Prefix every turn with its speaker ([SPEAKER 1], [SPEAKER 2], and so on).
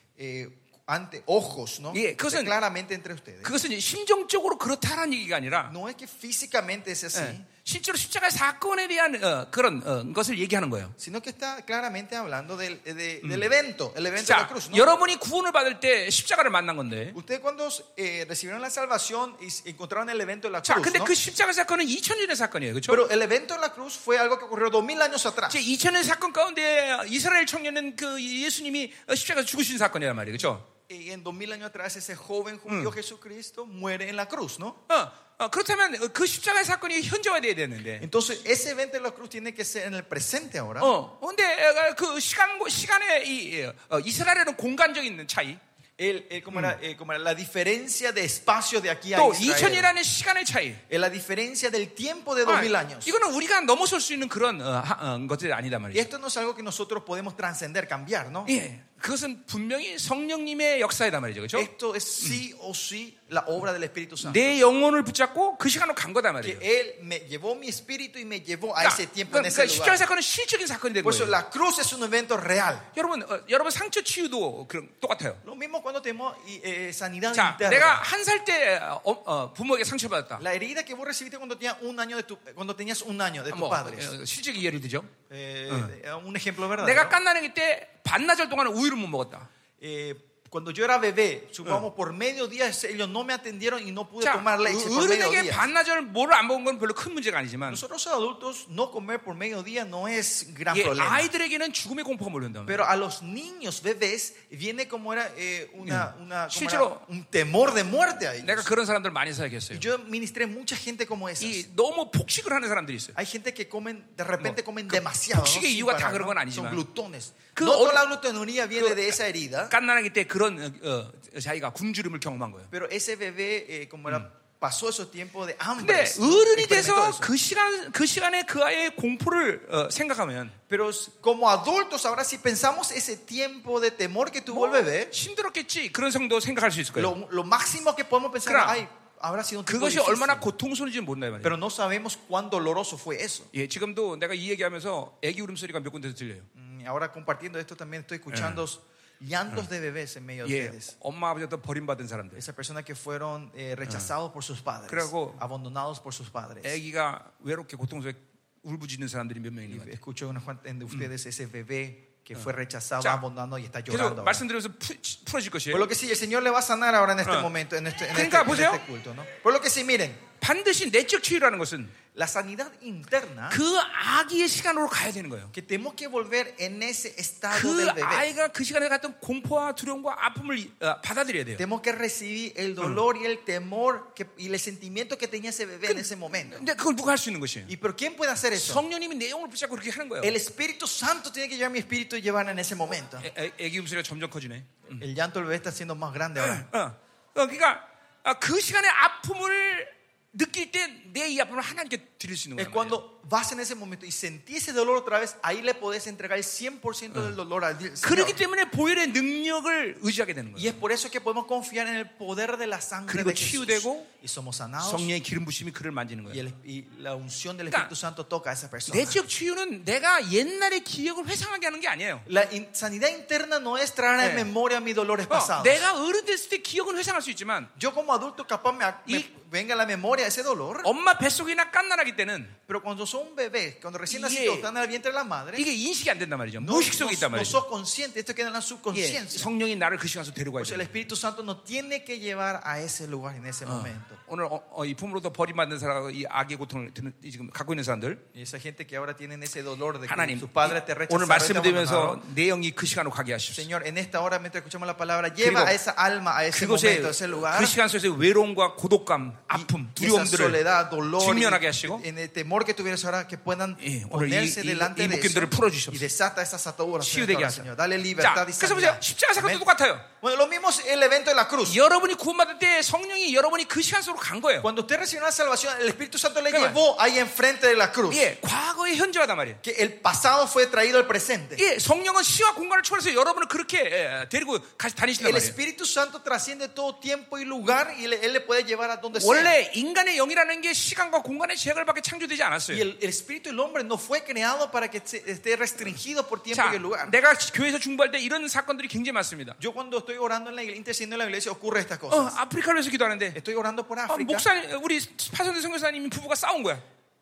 [SPEAKER 1] eh, ante ojos, ¿no?
[SPEAKER 2] Yeah,
[SPEAKER 1] Dice
[SPEAKER 2] 그것은-
[SPEAKER 1] claramente entre ustedes.
[SPEAKER 2] 그것은 이제 심정적으로 그렇다라는 얘기가 아니라
[SPEAKER 1] No es que físicamente es así,
[SPEAKER 2] 예, 실제로 십자가 사건에 대한 어, 그런 어, 것을 얘기하는 거예요.
[SPEAKER 1] sino que está claramente hablando del, eh, de- del evento, el evento de la
[SPEAKER 2] 자,
[SPEAKER 1] cruz. ¿no?
[SPEAKER 2] 여러분이 구원을 받을 때 십자가를 만난 건데.
[SPEAKER 1] Ustedes cuando eh, recibieron la salvación y s- encontraron el evento de la
[SPEAKER 2] 자,
[SPEAKER 1] cruz,
[SPEAKER 2] 근데
[SPEAKER 1] ¿no?
[SPEAKER 2] 그 십자가 사건은 2000년의 사건이에요. 그렇죠?
[SPEAKER 1] pero el evento de la cruz fue algo que ocurrió dos mil años atrás.
[SPEAKER 2] 이제 2000년 사건 가운데 이스라엘 청년은 그 예수님이 십자가에서 죽으신 사건이란 말이에요. 그렇죠?
[SPEAKER 1] Y en dos mil años atrás ese joven judío Jesucristo muere en la cruz, ¿no?
[SPEAKER 2] 어, 어, 그렇다면 그 십자가의 사건이 현재화돼야 되는데.
[SPEAKER 1] Entonces ese evento de la cruz tiene que ser en el presente ahora.
[SPEAKER 2] 어, 근데 어, 그 시간 시간의 이 어, 이스라엘은 공간적인 차이,
[SPEAKER 1] El- el- como, era, eh, como era la diferencia de espacio de aquí a
[SPEAKER 2] 또
[SPEAKER 1] Israel.
[SPEAKER 2] 2000이라는 시간의 차이.
[SPEAKER 1] Es la diferencia del tiempo de
[SPEAKER 2] 아,
[SPEAKER 1] 2000 años.
[SPEAKER 2] 이거는 우리가 넘어설 수 있는 그런 어, 하- 어, 것들이 아니다
[SPEAKER 1] Y
[SPEAKER 2] 말이죠.
[SPEAKER 1] esto no es algo que nosotros podemos trascender, cambiar, ¿no?
[SPEAKER 2] 예, 그것은 분명히 성령님의 역사이다 말이죠, 그렇죠?
[SPEAKER 1] Esto es sí o sí la obra del Espíritu Santo.
[SPEAKER 2] 내 영혼을 붙잡고 그 시간으로 간 거다
[SPEAKER 1] Que
[SPEAKER 2] 말이에요.
[SPEAKER 1] Él me llevó mi espíritu y me llevó a
[SPEAKER 2] 그러니까,
[SPEAKER 1] ese tiempo en
[SPEAKER 2] 그러니까
[SPEAKER 1] ese
[SPEAKER 2] 십자가
[SPEAKER 1] lugar.
[SPEAKER 2] 사건은 실적인 사건이 된
[SPEAKER 1] Por eso
[SPEAKER 2] 거예요.
[SPEAKER 1] la cruz es un evento real.
[SPEAKER 2] 여러분, 어, 여러분 상처 치유도 그런 똑같아요.
[SPEAKER 1] Lo mismo cuando tenemos y, eh, sanidad
[SPEAKER 2] 자, 내가
[SPEAKER 1] interna.
[SPEAKER 2] 한 살 때 어, 부모에게 상처 받았다.
[SPEAKER 1] La herida que vos recibiste cuando tenías un año de tu, cuando tenías un año de tus
[SPEAKER 2] 뭐
[SPEAKER 1] padres.
[SPEAKER 2] 어, 실적인 예를 들죠.
[SPEAKER 1] Eh, eh, Un ejemplo
[SPEAKER 2] 내가
[SPEAKER 1] verdadero.
[SPEAKER 2] 깐나내기 때 반나절 동안 우유를 못 먹었다.
[SPEAKER 1] Eh, cuando yo era bebé, supongamos por medio día, ellos no me atendieron y no pude
[SPEAKER 2] 자,
[SPEAKER 1] tomar leche por medio
[SPEAKER 2] 어른에게
[SPEAKER 1] día.
[SPEAKER 2] 반나절 뭐를 안 먹은 건 별로 큰 문제가 아니지만
[SPEAKER 1] Nosotros los adultos no comer por mediodía no es gran
[SPEAKER 2] 예,
[SPEAKER 1] problema.
[SPEAKER 2] 아이들에게는 죽음의 공포가 몰린다.
[SPEAKER 1] Pero a los niños bebés viene como era eh, una, una- como
[SPEAKER 2] 실제로
[SPEAKER 1] era un temor de muerte a ellos.
[SPEAKER 2] 내가 그런 사람들 많이
[SPEAKER 1] Y
[SPEAKER 2] 사귀었어요.
[SPEAKER 1] yo ministré mucha gente como esas.
[SPEAKER 2] 이 너무 폭식을 하는 사람들이 있어요.
[SPEAKER 1] Hay gente que comen de repente
[SPEAKER 2] 뭐,
[SPEAKER 1] comen
[SPEAKER 2] 그
[SPEAKER 1] demasiado.
[SPEAKER 2] 폭식의
[SPEAKER 1] sin
[SPEAKER 2] 이유가 다
[SPEAKER 1] parar,
[SPEAKER 2] 그런 건 아니지만.
[SPEAKER 1] Son glutones.
[SPEAKER 2] 그
[SPEAKER 1] no
[SPEAKER 2] 어린-
[SPEAKER 1] toda la glutonería viene
[SPEAKER 2] 그
[SPEAKER 1] de esa herida.
[SPEAKER 2] 깐나내기 때 그런 어, 어, 자기가 굶주림을 경험한 거예요.
[SPEAKER 1] Pero ese bebé, eh, como era, pasó esos tiempos de hambre.
[SPEAKER 2] 근데 네, 그 어른이
[SPEAKER 1] experimentó
[SPEAKER 2] 돼서
[SPEAKER 1] eso.
[SPEAKER 2] 그 시간 그 시간에 그 아이의 공포를 어, 생각하면
[SPEAKER 1] Pero s- como adultos, ahora si pensamos ese tiempo de temor que
[SPEAKER 2] 뭐
[SPEAKER 1] tuvo el bebé,
[SPEAKER 2] 힘들었겠지 그런 성도 생각할 수 있을 거예요.
[SPEAKER 1] lo, lo máximo que podemos pensar,
[SPEAKER 2] Claro.
[SPEAKER 1] ay, habrá sido un tiempo
[SPEAKER 2] 뭐 그것이
[SPEAKER 1] difícil".
[SPEAKER 2] 얼마나 고통스러운지 모른다 이 말이에요.
[SPEAKER 1] Pero no sabemos cuán doloroso fue eso.
[SPEAKER 2] 예, 지금도 내가 이 얘기하면서 애기 울음소리가 몇 군데서 들려요.
[SPEAKER 1] Mm, Ahora compartiendo esto también estoy escuchando llantos de bebés en medio de
[SPEAKER 2] 예,
[SPEAKER 1] ustedes.
[SPEAKER 2] 엄마 아버지한테 버림받은 사람들.
[SPEAKER 1] Esas personas que fueron eh, rechazados por sus padres,
[SPEAKER 2] Creo que-
[SPEAKER 1] abandonados por sus padres.
[SPEAKER 2] 애기가 외롭게 고통스럽게 울부짖는 사람들이 몇 명 있는 것
[SPEAKER 1] Y
[SPEAKER 2] 같아요.
[SPEAKER 1] Escucho unas cuantas
[SPEAKER 2] Mm.
[SPEAKER 1] de ustedes ese bebé que fue rechazado,
[SPEAKER 2] Ya.
[SPEAKER 1] abandonado y está llorando.
[SPEAKER 2] 계속
[SPEAKER 1] ahora.
[SPEAKER 2] 말씀드리면서 푸- 풀어질
[SPEAKER 1] Por
[SPEAKER 2] 것이에요.
[SPEAKER 1] lo que sí, el Señor le va a sanar ahora en este
[SPEAKER 2] Ah.
[SPEAKER 1] momento, en este, en
[SPEAKER 2] Tenga,
[SPEAKER 1] este- en
[SPEAKER 2] 보세요.
[SPEAKER 1] este culto. ¿no? Por lo que sí, miren,
[SPEAKER 2] 반드시 내적 치유라는 것은
[SPEAKER 1] la sanidad interna
[SPEAKER 2] 그 아기의 시간으로 가야 되는 거예요.
[SPEAKER 1] que tenemos que volver en ese estado
[SPEAKER 2] 그
[SPEAKER 1] del bebé.
[SPEAKER 2] 아이가 그 시간에 갔던 공포와 두려움과 아픔을 이- 어, 받아들여야 돼요.
[SPEAKER 1] Tenemos que recibir el dolor y el temor que, y el sentimiento que tenía ese bebé en ese momento.
[SPEAKER 2] 근데 그걸 누가 할 수 있는 것이에요?
[SPEAKER 1] ¿Y pero quién puede hacer eso?
[SPEAKER 2] 성령님이 내용을 붙잡고 그렇게 하는 거예요.
[SPEAKER 1] El Espíritu Santo tiene que llevar mi espíritu y llevar en ese momento.
[SPEAKER 2] 애- 애- 애기 음소리가 점점 커지네.
[SPEAKER 1] El llanto del bebé está siendo más grande ahora.
[SPEAKER 2] 어, 어, 그러니까 아, 그 시간의 아픔을 느낄 때 내 이 아픔을 하나님께 드릴 수 있는
[SPEAKER 1] Es
[SPEAKER 2] 거예요. 말이에요.
[SPEAKER 1] cuando vas en ese momento y sentí ese dolor otra vez, ahí le podés entregar el 100% del dolor al Dios.
[SPEAKER 2] 그렇기 때문에 보혈의 능력을 의지하게 되는
[SPEAKER 1] Y
[SPEAKER 2] 거예요.
[SPEAKER 1] es por eso que podemos confiar en el poder de la sangre
[SPEAKER 2] 그리고
[SPEAKER 1] de Jesús.
[SPEAKER 2] 치유되고
[SPEAKER 1] Y somos sanados.
[SPEAKER 2] 성령의 기름 부심이 그를 만지는
[SPEAKER 1] Y,
[SPEAKER 2] 거예요.
[SPEAKER 1] el- y la unción del
[SPEAKER 2] 그러니까
[SPEAKER 1] Espíritu Santo toca a esa persona.
[SPEAKER 2] 내적 치유는 내가 옛날의 기억을 회상하게 하는 게 아니에요.
[SPEAKER 1] La in- sanidad interna no es traer
[SPEAKER 2] 네.
[SPEAKER 1] en memoria mis dolores
[SPEAKER 2] 어,
[SPEAKER 1] pasados.
[SPEAKER 2] 내가 어른 됐을 때 기억은 회상할 수 있지만
[SPEAKER 1] Yo como adulto capaz me, me
[SPEAKER 2] Y- Oh.
[SPEAKER 1] venga a la memoria ese dolor.
[SPEAKER 2] 엄마 뱃속이나 깐나라기 때는
[SPEAKER 1] Pero cuando sos un bebé, cuando recién
[SPEAKER 2] Y- eh,
[SPEAKER 1] nacido, están en el vientre de la madre,
[SPEAKER 2] 이게 인식이 안 된단 말이죠.
[SPEAKER 1] no,
[SPEAKER 2] 무식 속에
[SPEAKER 1] no,
[SPEAKER 2] 있단
[SPEAKER 1] no
[SPEAKER 2] 말이죠.
[SPEAKER 1] sos consciente, esto queda en la
[SPEAKER 2] 예,
[SPEAKER 1] subconsciencia.
[SPEAKER 2] 성령이 나를 그 시간에서 데려가야
[SPEAKER 1] Por eso el
[SPEAKER 2] 돼요.
[SPEAKER 1] Espíritu Santo nos tiene que llevar a ese lugar en
[SPEAKER 2] Ah.
[SPEAKER 1] ese momento.
[SPEAKER 2] 오늘 어, 어, 이 품으로도 버림받는 사람, 이 악의 고통을 드는, 이 지금 갖고 있는 사람들,
[SPEAKER 1] Y esa gente que ahora tienen ese dolor de que
[SPEAKER 2] 하나님
[SPEAKER 1] sus padres te
[SPEAKER 2] 이- 오늘
[SPEAKER 1] rechazaron. te
[SPEAKER 2] 말씀드리면서
[SPEAKER 1] abandonaron.
[SPEAKER 2] 내 영이 그 시간으로 가게 하십시오.
[SPEAKER 1] Señor, en esta hora, mientras escuchamos la palabra, lleva
[SPEAKER 2] 그리고-
[SPEAKER 1] a esa alma a ese
[SPEAKER 2] 그곳에
[SPEAKER 1] momento, a ese lugar.
[SPEAKER 2] 그 시간 속에서 외로움과 고독감, 아픔,
[SPEAKER 1] y esa
[SPEAKER 2] 두려움들을
[SPEAKER 1] soledad, dolor, y-
[SPEAKER 2] 직면하게 하시고
[SPEAKER 1] en el temor que tuvieras ahora, que puedan
[SPEAKER 2] 예, 오늘
[SPEAKER 1] ponerse
[SPEAKER 2] 이- 이-
[SPEAKER 1] delante
[SPEAKER 2] 이
[SPEAKER 1] de
[SPEAKER 2] 묶임들을
[SPEAKER 1] eso,
[SPEAKER 2] 풀어주십시오.
[SPEAKER 1] y desata esas ataduras.
[SPEAKER 2] 치유되게
[SPEAKER 1] Señor,
[SPEAKER 2] 하세요.
[SPEAKER 1] Señor. dale
[SPEAKER 2] 자,
[SPEAKER 1] libertad y
[SPEAKER 2] 그래서 보세요.
[SPEAKER 1] sanidad.
[SPEAKER 2] 십자가 사건도
[SPEAKER 1] Amén.
[SPEAKER 2] 똑같아요.
[SPEAKER 1] Bueno, lo mismo es el evento de la cruz.
[SPEAKER 2] 여러분이 구원받을 때 성령이 여러분이 그 시간 속으로 간 거예요.
[SPEAKER 1] Cuando usted recibió la salvación, el Espíritu Santo le
[SPEAKER 2] Claro.
[SPEAKER 1] llevó ahí enfrente de la cruz.
[SPEAKER 2] 예, 과거의 현재화단 말이에요.
[SPEAKER 1] Que el pasado fue traído al presente.
[SPEAKER 2] 예, 성령은 시와 공간을 초월해서 여러분을 그렇게 예, 데리고 같이 다니신단
[SPEAKER 1] El
[SPEAKER 2] 말이에요.
[SPEAKER 1] Espíritu Santo trasciende todo tiempo y lugar y le- Él le puede llevar a donde sea.
[SPEAKER 2] 원래 인간의 영이라는 게 시간과 공간의 제약을밖에 창조되지
[SPEAKER 1] Y
[SPEAKER 2] 않았어요.
[SPEAKER 1] el, el Espíritu del hombre no fue creado para que se- esté restringido por tiempo
[SPEAKER 2] 자,
[SPEAKER 1] y el lugar.
[SPEAKER 2] 내가 교회에서 중보할 때 이런 사건들이 굉장히 많습니다.
[SPEAKER 1] Yo cuando estoy orando en la iglesia, intercediendo en la iglesia, ocurre estas
[SPEAKER 2] 어,
[SPEAKER 1] cosas.
[SPEAKER 2] 아프리카로 해서 기도하는데
[SPEAKER 1] Estoy orando por
[SPEAKER 2] 아,
[SPEAKER 1] África.
[SPEAKER 2] 목사 우리 파선대 선교사님이 부부가 싸운 거야.